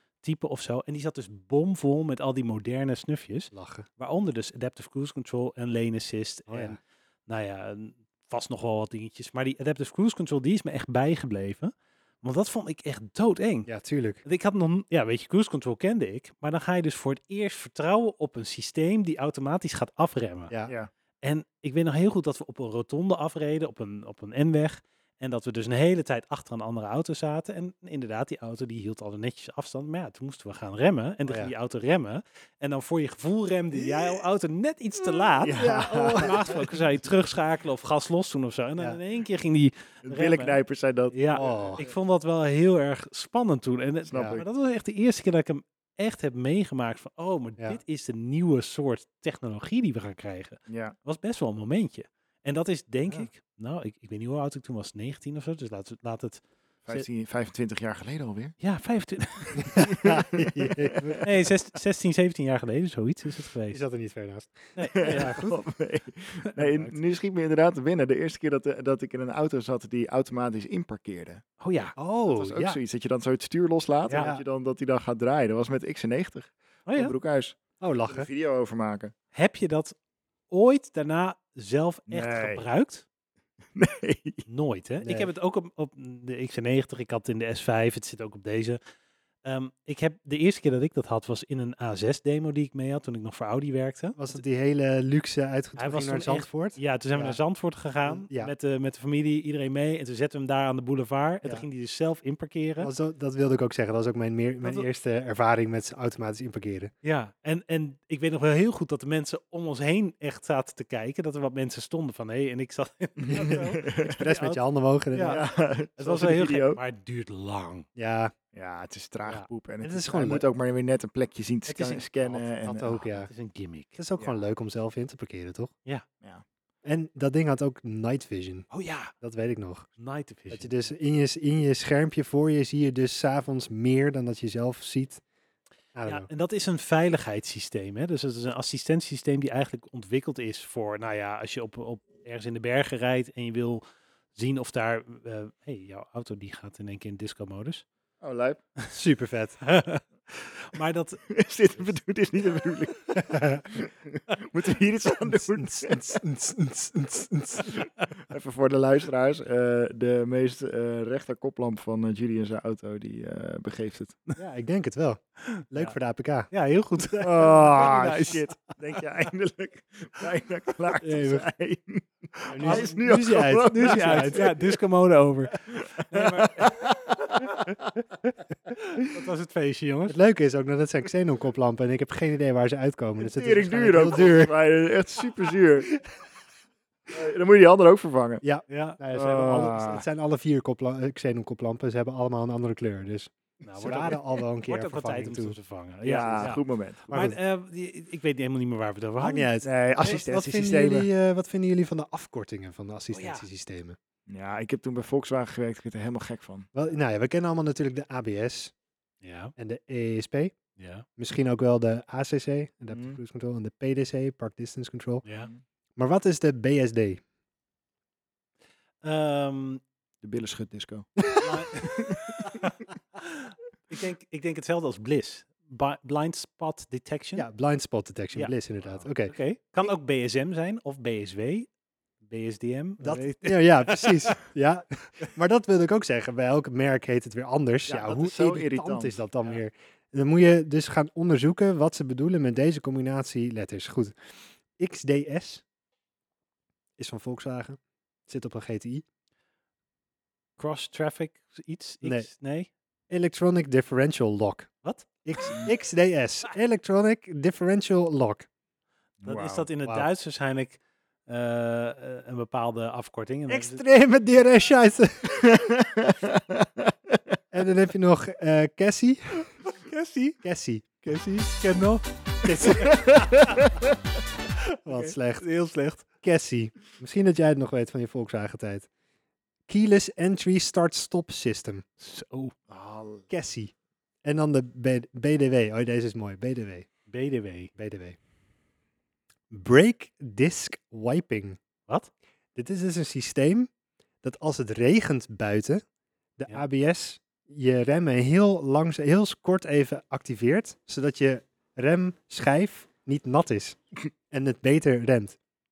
type of zo. En die zat dus bomvol met al die moderne snufjes. Lachen. Waaronder dus Adaptive Cruise Control en Lane Assist. Oh ja. en nou ja, en vast nog wel wat dingetjes. Maar die Adaptive Cruise Control, die is me echt bijgebleven. Want dat vond ik echt doodeng. Ja, tuurlijk. Want Ik had nog, n- ja, weet je, cruise control kende ik. Maar dan ga je dus voor het eerst vertrouwen op een systeem die automatisch gaat afremmen. Ja. Ja. En ik weet nog heel goed dat we op een rotonde afreden, op een, op een N-weg. En dat we dus een hele tijd achter een andere auto zaten. En inderdaad, die auto die hield al netjes afstand. Maar ja, toen moesten we gaan remmen. Oh En dan ja. ging die auto remmen. En dan voor je gevoel remde jij al auto net iets te laat. Ja. Oh, normaal gesproken zou je terugschakelen of gas los doen of zo. En dan Ja. in één keer ging die... Billenknijpers zijn dat. Ja, Oh. ik vond dat wel heel erg spannend toen. En het- Snap Ja. ik. maar dat was echt de eerste keer dat ik hem echt heb meegemaakt van, oh, maar Ja. dit is de nieuwe soort technologie die we gaan krijgen. Ja. was best wel een momentje. En dat is denk Ja. ik, nou, ik, ik weet niet hoe oud ik toen was, 19 of zo, dus laat, laat het 15, 25 jaar geleden alweer. Ja, 25. Jee, Nee, 16, 17 jaar geleden, zoiets is het Je geweest. zat er niet ver naast. Nee, Ja, goed. Oh, nee. Nee, nu schiet me inderdaad te binnen. De eerste keer dat, eh, dat ik in een auto zat die automatisch inparkeerde. Oh ja. Oh, Dat was ook ja. zoiets. Dat je dan zo het stuur loslaat Ja. en dat, je dan, dat die dan gaat draaien. Dat was met X90 Oh van ja. Broekhuis. Oh, Daar een lachen. video over maken. Heb je dat ooit daarna zelf echt Nee. gebruikt? Nee. Nooit, hè? Nee. Ik heb het ook op, op de X90, ik had het in de S5, het zit ook op deze. Ehm, ik heb, de eerste keer dat ik dat had, was in een A6-demo die ik mee had toen ik nog voor Audi werkte. Was dat die hele luxe uitgetrokken was naar toen echt- Zandvoort? Ja, toen zijn we Ja. naar Zandvoort gegaan Ja. met, de, met de familie, iedereen mee. En toen zetten we hem daar aan de boulevard. En Ja. toen ging hij dus zelf inparkeren. Was dat, dat wilde ik ook zeggen. Dat was ook mijn, meer, mijn wa- eerste ervaring met automatisch inparkeren. Ja, en, en ik weet nog wel heel goed dat de mensen om ons heen echt zaten te kijken. Dat er wat mensen stonden van, hé, en ik zat... in de auto. Best met je handen omhoog. en- Ja. Ja. Het was zoals in wel de heel video. gek, maar het duurt lang. Ja, het is traag Ja. poep. En het, Het is is gewoon je moet leuk. ook maar weer net een plekje zien te Het is scan- een- scannen. En, dat eh, ook, ja. Het is een gimmick. Het is ook Ja. gewoon leuk om zelf in te parkeren, toch? Ja. Ja. En dat ding had ook night vision. Oh ja, Dat weet ik nog. Night Vision. Dat je dus in je, in je schermpje voor je zie je dus s'avonds meer dan dat je zelf ziet. I don't Ja, know. en dat is een veiligheidssysteem. Hè? Dus het is een assistentiesysteem die eigenlijk ontwikkeld is voor, nou ja, als je op, op ergens in de bergen rijdt en je wil zien of daar, eh hey, jouw auto die gaat in één keer in disco-modus. Oh, lijp. Super vet. maar dat, is dit, de bedoeling? dit is niet de bedoeling. Moeten we hier iets aan doen? Even voor de luisteraars. eh, de meest eh rechter koplamp van eh, Judy in zijn auto, die eh, begeeft het. ja, ik denk het wel. Leuk Ja. voor de APK. ja, heel goed. Oh, Ah, shit. Denk je eindelijk bijna klaar te Eeuwig. zijn. Nu Hij is- is nu nu al is hij uit. gewoon- Nu is hij uit. Ja, disco-mode over. Nee, maar- dat was het feestje, jongens. Het leuke is ook dat het zijn xenon koplampen en ik heb geen idee waar ze uitkomen. Dus het is Tering duur waarschijnlijk ook. heel duur. Maar, echt super zuur. Eh, dan moet je die andere ook vervangen. Ja, Nou ja, ze hebben alle- Ah. het zijn alle vier kopla- eh, xenon koplampen. Ze hebben allemaal een andere kleur. Dus nou, ze wordt ook- waren al wel een keer wordt ook wel tijd vervanging om toe. te vervangen. Ja, Ja, ja. goed moment. Maar, Maar goed. eh, die- ik weet helemaal niet meer waar we het over Maakt hadden. niet uit. Eh, Nee, Wat vinden, assistentiesystemen. jullie, eh, wat vinden jullie van de afkortingen van de assistentiesystemen? Ja, ik heb toen bij Volkswagen gewerkt. Ik werd er helemaal gek van. Wel, nou ja, we kennen allemaal natuurlijk de ABS Ja, en de ESP. ja, Misschien ook wel de ACC, Adaptive Mhm. Cruise Control, en de PDC, Park Distance Control. ja. Maar wat is de BSD? Ehm, De billenschutdisco. ik, denk, ik denk hetzelfde als Bliss. Bi- blind spot detection. Ja, Oh, blind spot detection, Ja. bliss inderdaad. Oké. Oké. Kan ook BSM zijn of BSW. BSDM. Dat, weet- ja, ja, precies. Ja. Maar dat wil ik ook zeggen. Bij elk merk heet het weer anders. Ja, Ja, dat hoe is zo irritant, irritant. is dat dan Ja. weer? Dan moet je dus gaan onderzoeken wat ze bedoelen met deze combinatie letters. Goed. XDS is van Volkswagen. Zit op een GTI. Cross traffic iets. Nee. X, nee. Electronic Differential Lock. Wat? X, XDS. Electronic Differential Lock. Dan is dat in het wauw. Duits waarschijnlijk eh, eh, een bepaalde afkorting. En dan is het- Extreme DRS-scheiße. en dan heb je nog eh Cassie. Cassie? Cassie. Cassie, ken nog. Wat Oké. slecht. Heel slecht. Cassie. Misschien dat jij het nog weet van je Volkswagen-tijd. Keyless Entry Start Stop System. Zo. Cassie. En dan de B- BDW. Oh, deze is mooi. BDW. BDW. BDW. Brake Disc Wiping. Wat? Dit is dus een systeem dat als het regent buiten, de Ja. ABS je remmen heel, langs, heel kort even activeert, zodat je remschijf niet nat is en het beter remt.